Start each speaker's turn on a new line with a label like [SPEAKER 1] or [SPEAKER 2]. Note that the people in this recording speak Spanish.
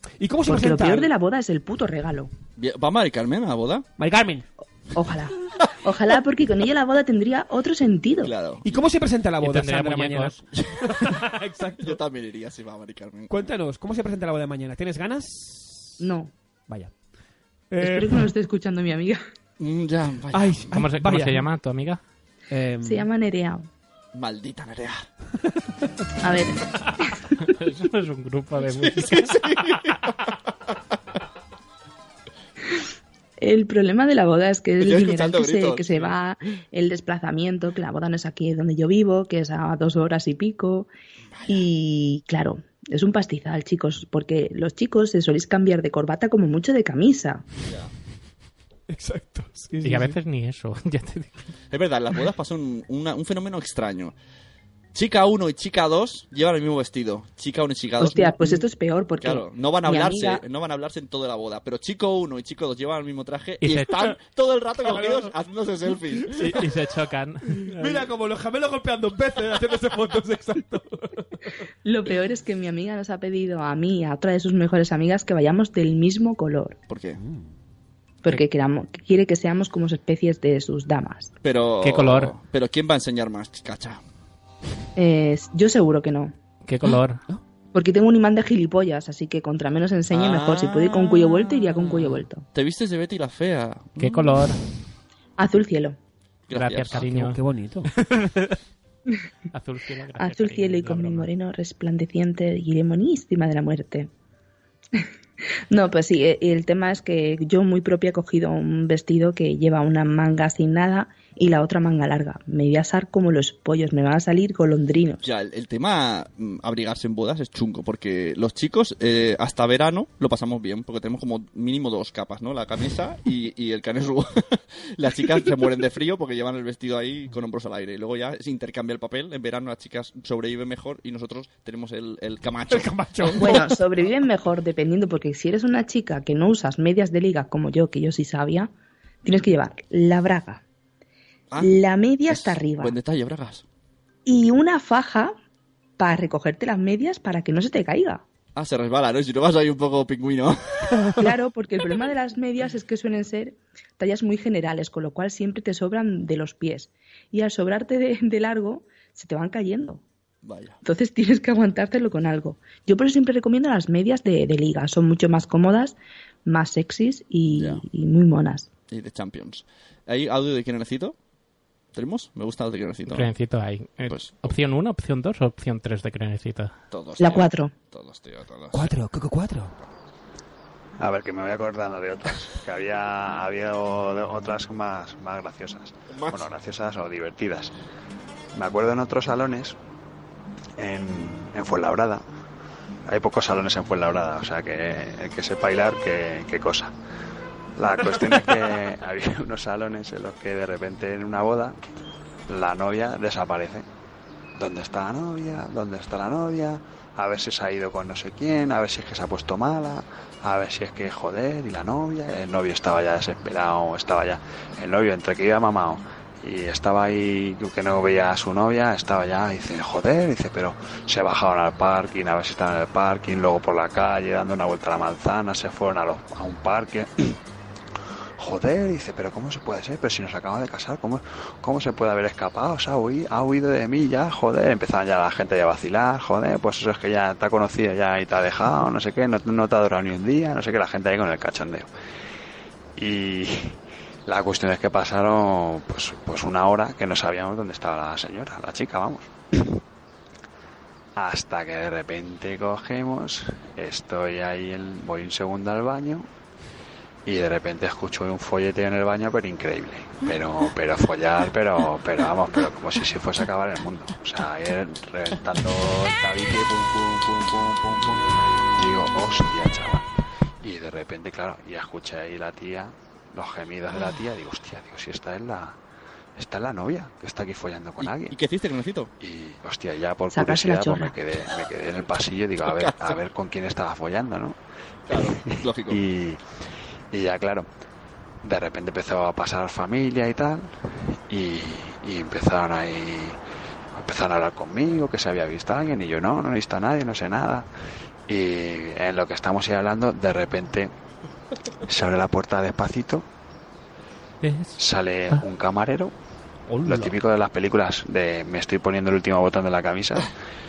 [SPEAKER 1] ¿Y cómo
[SPEAKER 2] se
[SPEAKER 3] Porque lo
[SPEAKER 2] presentan?
[SPEAKER 3] peor de la boda es el puto regalo.
[SPEAKER 2] Bien, ¿Va Mari Carmen a la boda?
[SPEAKER 1] Mari Carmen.
[SPEAKER 3] Ojalá. Ojalá, porque con ella la boda tendría otro sentido.
[SPEAKER 2] Claro.
[SPEAKER 1] ¿Y cómo se presenta la
[SPEAKER 2] Y
[SPEAKER 1] boda,
[SPEAKER 2] tendría
[SPEAKER 1] Sandra, mañana?
[SPEAKER 2] muñecos.
[SPEAKER 1] Exacto.
[SPEAKER 2] Yo también iría si va a Mari Carmen.
[SPEAKER 1] Cuéntanos, ¿cómo se presenta la boda de mañana? ¿Tienes ganas?
[SPEAKER 3] No.
[SPEAKER 1] Vaya. Eh,
[SPEAKER 3] Espero que no lo esté escuchando mi amiga.
[SPEAKER 2] Mm, Ya,
[SPEAKER 1] Ay,
[SPEAKER 4] ¿Cómo,
[SPEAKER 1] ay,
[SPEAKER 4] se, cómo
[SPEAKER 1] vaya. Eh,
[SPEAKER 4] se llama tu amiga?
[SPEAKER 3] Se llama Nerea.
[SPEAKER 2] Maldita Nerea.
[SPEAKER 3] A ver.
[SPEAKER 4] Eso no es un grupo de
[SPEAKER 3] Sí,
[SPEAKER 4] música.
[SPEAKER 3] sí, El problema de la boda es que es
[SPEAKER 4] Estoy
[SPEAKER 3] el dineral
[SPEAKER 4] escuchando
[SPEAKER 3] que se,
[SPEAKER 4] gritos.
[SPEAKER 3] que se va, el desplazamiento, que la boda no es aquí donde yo vivo, que es a dos horas y pico. Y claro, es un pastizal, chicos, porque los chicos se soléis cambiar de corbata como mucho de camisa.
[SPEAKER 1] Exacto.
[SPEAKER 4] y a veces ni eso, ya te digo.
[SPEAKER 2] Es verdad, en las bodas pasa un, una- un fenómeno extraño. Chica 1 y chica 2 llevan el mismo vestido. Chica 1 y chica 2.
[SPEAKER 3] Hostia, pues esto es peor porque
[SPEAKER 2] Claro, no van a
[SPEAKER 3] mi
[SPEAKER 2] hablarse,
[SPEAKER 3] amiga-
[SPEAKER 2] no van a hablarse en toda la boda, pero chico 1 y chico 2 llevan el mismo traje
[SPEAKER 4] Y
[SPEAKER 2] y,
[SPEAKER 4] se-
[SPEAKER 2] están todo el rato cogidos haciéndose selfies.
[SPEAKER 4] Y, y se chocan.
[SPEAKER 1] Mira como los gemelos golpeando veces haciéndose fotos, exacto.
[SPEAKER 3] Lo peor es que mi amiga nos ha pedido a mí y a otra de sus mejores amigas que vayamos del mismo color.
[SPEAKER 2] ¿Por qué?
[SPEAKER 1] Mm.
[SPEAKER 3] Porque queramo- quiere que seamos como especies de sus damas.
[SPEAKER 2] Pero
[SPEAKER 4] ¿Qué color?
[SPEAKER 2] Pero quién va a enseñar más, cacha.
[SPEAKER 3] Eh, yo seguro que no.
[SPEAKER 4] ¿Qué color?
[SPEAKER 3] Porque tengo un imán de gilipollas, así que contra menos enseñe mejor. Si puedo ir con cuello vuelto, iría con cuello vuelto.
[SPEAKER 2] Te vistes de Betty la fea. Mm.
[SPEAKER 4] ¿Qué color?
[SPEAKER 3] Azul cielo.
[SPEAKER 4] Gracias, cariño.
[SPEAKER 1] Qué bonito.
[SPEAKER 4] Azul cielo, gracias,
[SPEAKER 3] Azul
[SPEAKER 4] cariño.
[SPEAKER 3] cielo y con mi moreno resplandeciente iré monísima de la muerte. no, pues sí, eh, el tema es que yo muy propia he cogido un vestido que lleva una manga sin nada y la otra manga larga. Me voy a asar como los pollos, me van a salir golondrinos.
[SPEAKER 2] Ya, el, el tema mm, abrigarse en bodas es chungo, porque los chicos eh, hasta verano lo pasamos bien, porque tenemos como mínimo dos capas, ¿no? La camisa y, y el canesú. las chicas se mueren de frío porque llevan el vestido ahí con hombros al aire. Y luego ya se intercambia el papel. En verano las chicas sobreviven mejor y nosotros tenemos el, el camacho. El
[SPEAKER 1] camacho.
[SPEAKER 3] Bueno, sobreviven mejor dependiendo, porque si eres una chica que no usas medias de liga como yo, que yo sí sabía, tienes que llevar la braga, la media hasta arriba
[SPEAKER 2] Buen detalle, Bragas.
[SPEAKER 3] y una faja para recogerte las medias para que no se te caiga.
[SPEAKER 2] Ah, se resbala, ¿no? Si no vas ahí un poco pingüino.
[SPEAKER 3] Claro, porque el problema de las medias es que suelen ser tallas muy generales, con lo cual siempre te sobran de los pies. Y al sobrarte de, de largo, se te van cayendo.
[SPEAKER 2] Vaya.
[SPEAKER 3] Entonces tienes que aguantártelo con algo. Yo por eso siempre recomiendo las medias de, de liga. Son mucho más cómodas, más sexys y, y muy monas.
[SPEAKER 2] Y de Champions. ¿Hay audio de quién necesito? ¿Tenemos? Me gusta el de Crenecito.
[SPEAKER 4] Crenecito ahí. Eh, ¿Opción 1, opción 2 o opción 3 de Crenecito?
[SPEAKER 2] Pues, Todos.
[SPEAKER 3] La 4.
[SPEAKER 2] Todos, tío, todos.
[SPEAKER 1] Cuatro, Coco cuatro.
[SPEAKER 5] A ver, que me voy acordando de otras. Que había, había o- otras más, más graciosas. Bueno, graciosas o divertidas. Me acuerdo en otros salones, en, en Fuenlabrada. Hay pocos salones en Fuenlabrada, o sea que el que sepa bailar, qué, qué cosa. La cuestión es que había unos salones en los que de repente en una boda la novia desaparece. ¿Dónde está la novia? ¿Dónde está la novia? A ver si se ha ido con no sé quién, a ver si es que se ha puesto mala, a ver si es que joder, y la novia. El novio estaba ya desesperado, estaba ya. El novio, entre que iba mamado y estaba ahí, yo que no veía a su novia, estaba ya, dice, joder, dice, pero se bajaron al parking, a ver si estaban en el parking, luego por la calle, dando una vuelta a la manzana, se fueron a, los- a un parque. Joder, dice, pero ¿cómo se puede ser? Pero si nos acabamos de casar, ¿cómo, cómo se puede haber escapado? Se ha huido, ha huido de mí ya, joder. Empezaban ya la gente a vacilar, joder, pues eso es que ya te ha conocido ya y te ha dejado, no sé qué, no, no te ha durado ni un día, no sé qué, la gente ahí con el cachondeo. Y la cuestión es que pasaron pues, pues una hora que no sabíamos dónde estaba la señora, la chica, vamos. Hasta que de repente cogemos, estoy ahí, en- voy un segundo al baño y de repente escucho un folleteo en el baño, pero increíble. Pero, pero follar, pero, pero vamos, pero como si se fuese a acabar el mundo. O sea, ir reventando el tabique, pum, pum, pum, pum, pum, pum. Digo, hostia, chaval. Y de repente, claro, y escuché ahí la tía, los gemidos de la tía, digo, hostia, digo, si esta es la, esta es la novia, que está aquí follando con alguien.
[SPEAKER 2] ¿Y qué hiciste, Crenecito?
[SPEAKER 5] Y, hostia, ya por
[SPEAKER 2] Sacarse la
[SPEAKER 5] curiosidad pues, me,
[SPEAKER 2] chorra.
[SPEAKER 5] quedé, me quedé en el pasillo digo, a ver, a ver con quién estaba follando, ¿no?
[SPEAKER 2] lógico.
[SPEAKER 5] Y, y ya, claro, de repente empezó a pasar familia y tal, y, y empezaron ahí, empezaron a hablar conmigo, que se había visto alguien, y yo, no, no he visto a nadie, no sé nada. Y en lo que estamos ahí hablando, de repente se abre la puerta despacito, sale un camarero, lo típico de las películas de me estoy poniendo el último botón de la camisa.